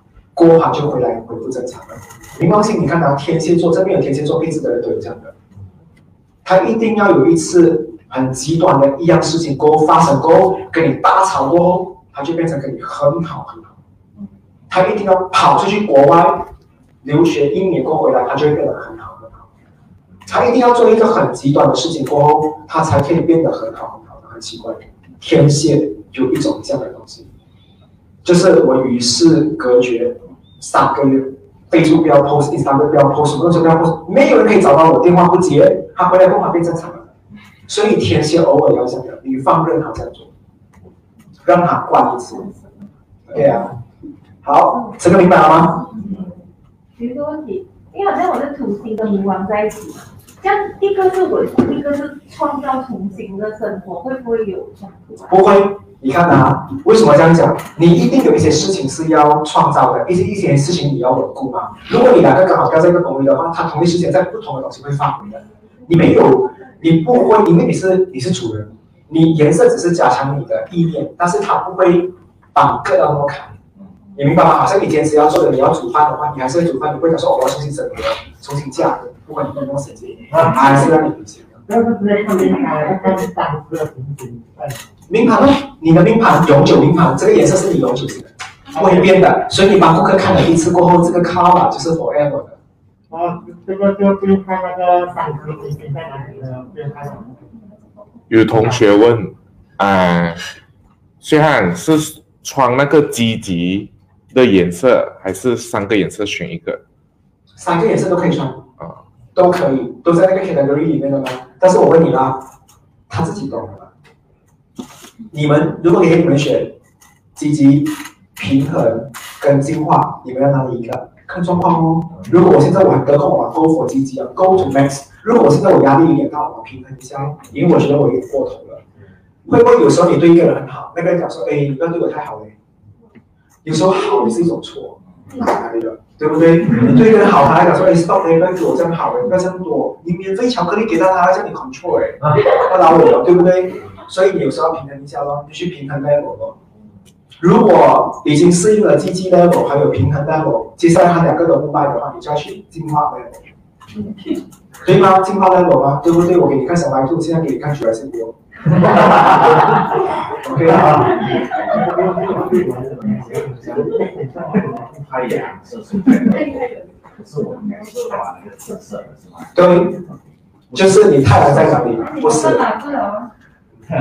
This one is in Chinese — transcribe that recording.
过后就回来恢复正常了。冥王星，你看他天蝎座这边有天蝎座配置的人都有这样的，他一定要有一次很极端的一样事情过后发生过后，跟你大吵过后，他就变成跟你很好很好。他一定要跑出去国外留学一年过回来，他就会变得很好。他一定要做一个很极端的事情过后，他才可以变得很好很好的。很奇怪，天蝎有一种这样的东西，就是我与世隔绝三个月，备注不要 post，第三个不要 post，什么东西不要 post，没有人可以找到我，电话不接，他回来过后变正常了。所以天蝎偶尔要这样，你放任他这样做，让他惯一次。对啊，好，这个明白了吗？有一个问题，因为好像我的土星跟冥王在一起嘛，这样一个是稳定，一个是创造重新的生活，会不会有冲突啊？不会，你看啊，为什么这样讲？你一定有一些事情是要创造的，一些一些事情你要稳固嘛。如果你两个刚好掉在一个宫位的话，它同一时间在不同的东西会发挥的。你没有，你不会，因为你是你是主人，你颜色只是加强你的意念，但是它不会把你割到那么开。你明白吗？好像你坚持要做的，你要煮饭的话，你还是会煮饭，你不会讲说哦我要重新整合、重新架合，不管你有没有时间，还是让你理解的。那是不是看明牌，呢？你的名牌永久名牌，这个颜色是你永久性的，不会变的。所以你帮顾客看了一次过后，这个 color 就是 forever 的。哦，这个就就看那个三颗平行在哪里呢？有同学问，啊、薛汉是穿那个积极的颜色，还是三个颜色选一个？三个颜色都可以穿，啊、都可以，都在那个 category 里面的吗？但是我问你啦，他自己懂的吗？你们如果给你们选积极、平衡跟进化，你们要哪里一个？看状况哦。如果我现在我很得空，我要 go for 积极啊，go to max。如果我现在我压力有点大，我平衡一下哦，因为我觉得我有点过头了。会不会有时候你对一个人很好，那个人讲说，哎，你不要对我太好嘞。有时候好也是一种错？对不对？你对一个人好，他还讲说，哎，stop，哎，不要对我这样好，哎，不要这样多，你免费巧克力给到他，叫你 control，哎，他打我了，对不对？所以你有时候要平衡一下咯，你去平衡 level 咯。如果已经适应了积极 level 还有平衡 level，接下来他两个都不卖的话，你就要去进化 level，可以吗？进化 level 吗？对不对？我给你看小白兔，现在给你看主要是我。OK 啊，太阳射出来的，可是我们说话那个紫色是吗？对，就是你太阳在哪里？不是。